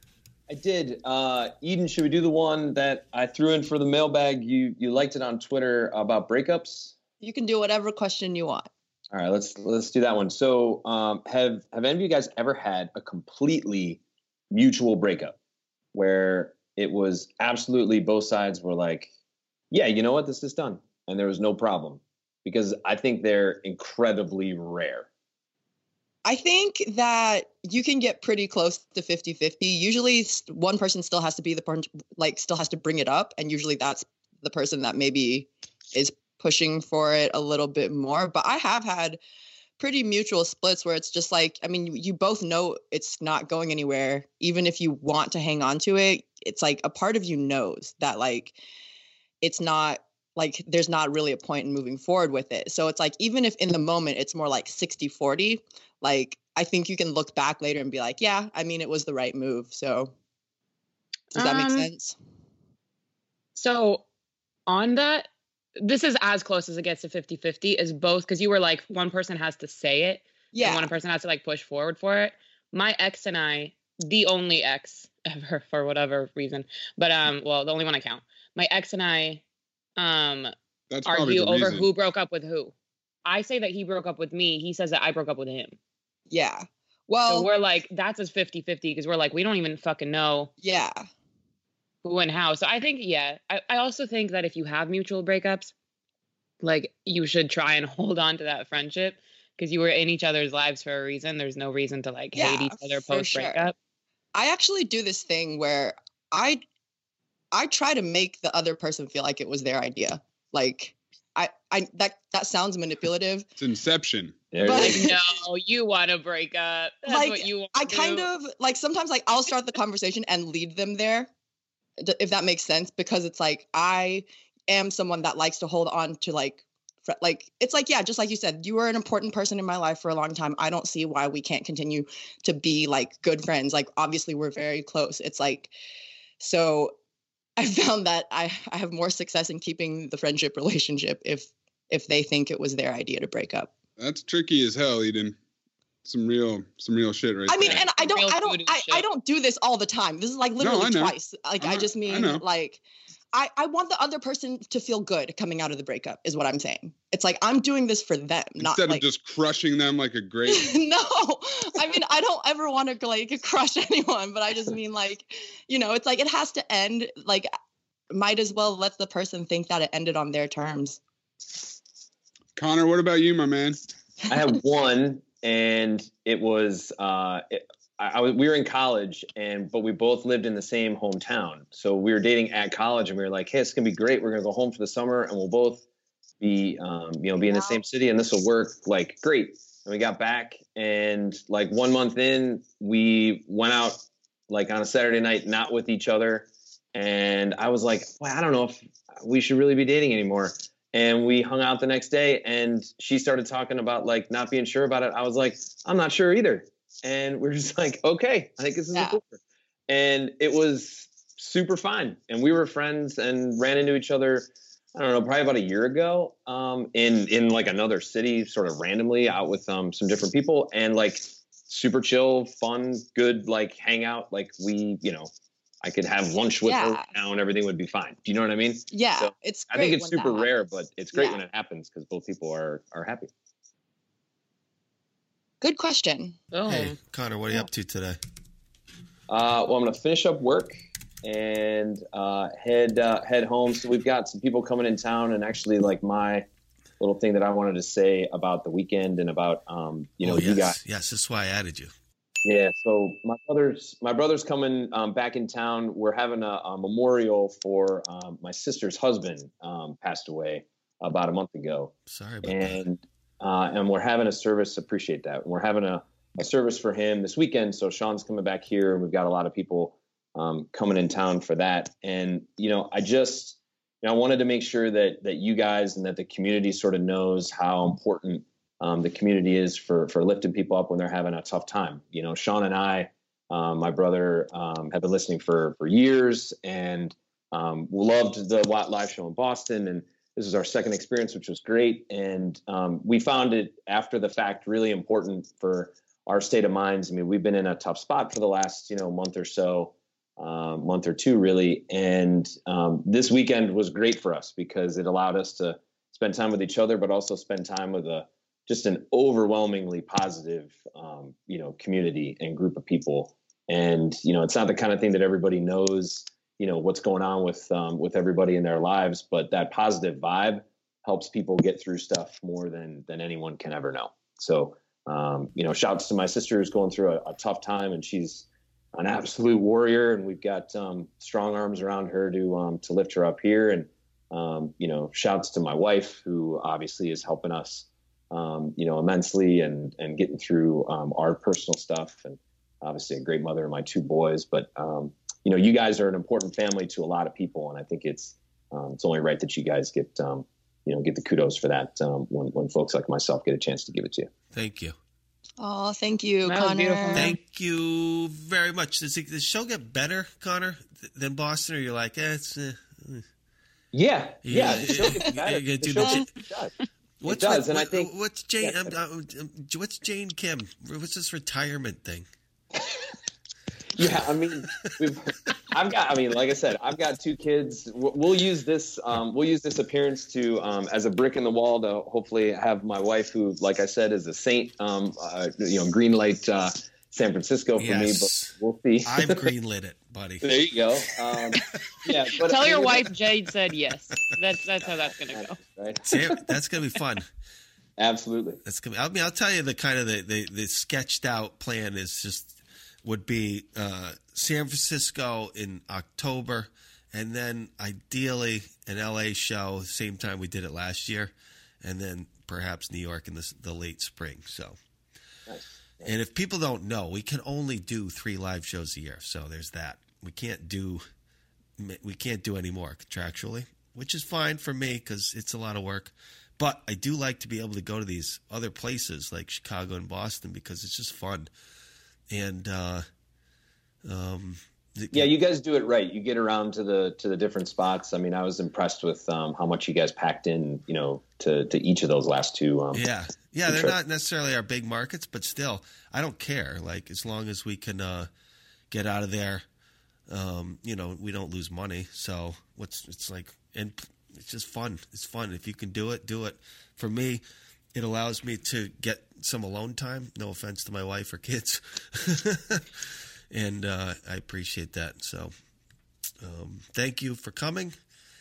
I did. Uh, Eden, should we do the one that I threw in for the mailbag? You you liked it on Twitter about breakups. You can do whatever question you want. All right, let's let's do that one. So, um, have have any of you guys ever had a completely mutual breakup where it was absolutely both sides were like, "Yeah, you know what, this is done," and there was no problem? Because I think they're incredibly rare. I think that you can get pretty close to 50-50. Usually s- one person still has to be the person like still has to bring it up and usually that's the person that maybe is pushing for it a little bit more, but I have had pretty mutual splits where it's just like I mean you- you both know it's not going anywhere even if you want to hang on to it. It's like a part of you knows that like it's not like there's not really a point in moving forward with it. So it's like even if in the moment it's more like 60 40, like I think you can look back later and be like, yeah, I mean it was the right move. So does that make Um, sense? So on that, this is as close as it gets to 50 50 is both because you were like one person has to say it. Yeah. And one person has to like push forward for it. My ex and I, the only ex ever for whatever reason, but um, well, the only one I count. My ex and I um That's probably argue the over reason. who broke up with who. I say that he broke up with me. He says that I broke up with him. Yeah. Well, we're like, that's as 50 50 because we're like, we don't even fucking know. Yeah. Who and how. So I think, yeah. I, I also think that if you have mutual breakups, like you should try and hold on to that friendship because you were in each other's lives for a reason. There's no reason to like hate Yeah, each other for post sure. breakup. I actually do this thing where I I try to make the other person feel like it was their idea. Like I I that that sounds manipulative. It's Inception. But- Like, no, you want to break up. That's like what you want. I kind of like sometimes like I'll start the conversation and lead them there d- if that makes sense because it's like I am someone that likes to hold on to like fr- like it's like yeah just like you said you were an important person in my life for a long time I don't see why we can't continue to be like good friends like obviously we're very close it's like so I found that I I have more success in keeping the friendship relationship if if they think it was their idea to break up That's tricky as hell, Eden. Some real, some real shit right I mean, there. and I don't, I don't, I, I don't do this all the time. This is like No, literally I know. twice. Like I just mean know. like, I I want the other person to feel good coming out of the breakup is what I'm saying. It's like I'm doing this for them, not Instead like. of just crushing them like a grape. no, I mean I don't ever want to like crush anyone, but I just mean like, you know, it's like it has to end. Like, might as well let the person think that it ended on their terms. Connor, what about you, my man? I had one, and it was uh, it, I, I was, we were in college, and but we both lived in the same hometown, so we were dating at college, and we were like, "Hey, it's gonna be great. We're gonna go home for the summer, and we'll both be, um, you know, be in the same city, and this will work. Like, great." And we got back, and like one month in, we went out like on a Saturday night, not with each other, and I was like, well, I don't know if we should really be dating anymore and we hung out the next day and she started talking about like not being sure about it i was like i'm not sure either and we're just like okay i think this is a cool and it was super fun and we were friends and ran into each other i don't know probably about a year ago um, in in like another city sort of randomly out with um, some different people and like super chill fun good like hangout like we you know i could have lunch with Yeah. her now and everything would be fine do you know what i mean Yeah, So- it's. I think great it's when that super rare, happens. but it's great Yeah. when it happens because both people are are happy. Good question. Oh. Hey, Connor, what are you up to today? Uh, well, I'm gonna finish up work and uh, head uh, head home. So we've got some people coming in town, and actually, like my little thing that I wanted to say about the weekend and about um, you know oh, you yes, guys. yes, that's why I added you. Yeah, so my brother's my brother's coming um, back in town. We're having a, a memorial for um, my sister's husband um, passed away about a month ago, Sorry about and uh, and we're having a service. Appreciate that. We're having a, a service for him this weekend. So Sean's coming back here, and we've got a lot of people um, coming in town for that. And you know, I just you know, I wanted to make sure that that you guys and that the community sort of knows how important um, the community is for for lifting people up when they're having a tough time. You know, Sean and I, um, my brother, um, have been listening for for years and um, loved the Watt Live Show in Boston. And this is our second experience, which was great. And um, we found it after the fact really important for our state of minds. I mean, we've been in a tough spot for the last you know month or so um, month or two really. And um, this weekend was great for us because it allowed us to spend time with each other, but also spend time with a just an overwhelmingly positive, um, you know, community and group of people. And you know, it's not the kind of thing that everybody knows, you know, what's going on with um, with everybody in their lives, but that positive vibe helps people get through stuff more than than anyone can ever know. So. Um, you know, shouts to my sister who's going through a, a tough time, and she's an absolute warrior, and we've got um, strong arms around her to um, to lift her up here. And um, you know, shouts to my wife who obviously is helping us, um, you know, immensely and and getting through um, our personal stuff, and obviously a great mother and my two boys. But um, you know, you guys are an important family to a lot of people, and I think it's um, it's only right that you guys get um, you know get the kudos for that um, when when folks like myself get a chance to give it to you. Thank you. Oh, thank you, That was Connor. beautiful. Thank you very much. Does the, does the show get better, Connor, th- than Boston? Or you're like, eh, it's. Uh, yeah, yeah, the show gets better. You're gonna The do show the, what's does, with- and I what- think- what's Jane? Yeah. um, um, um, what's Jane Kim? What's this retirement thing? yeah i mean we've i've got i mean like i said i've got two kids W- we'll use this um, we'll use this appearance to um, as a brick in the wall to hopefully have my wife who like i said is a saint um, uh, you know green light uh, san francisco for Yes. me but we'll see I've greenlit it, buddy. there you go um, yeah but Tell I your mean, wife Jade said yes. That's that's how that's gonna go. right Sam, that's gonna be fun. Absolutely. That's gonna. I mean, I'll tell you the kind of the the, the sketched out plan is just would be uh, San Francisco in October, and then ideally an LA show same time we did it last year, and then perhaps New York in the s- the late spring. So. And if people don't know, we can only do three live shows a year. So there's that. We can't do we can't do any more contractually, which is fine for me because it's a lot of work. But I do like to be able to go to these other places like Chicago and Boston because it's just fun. And uh, um, yeah you guys do it right you get around to the to the different spots i mean i was impressed with um, how much you guys packed in you know to to each of those last two um, yeah, yeah, they're Sure. not necessarily our big markets, but still, I don't care. Like as long as we can uh, get out of there, um, you know, we don't lose money. So what's it's like, and it's just fun. It's fun if you can do it, do it. For me, it allows me to get some alone time. No offense to my wife or kids, and uh, I appreciate that. So, um, thank you for coming.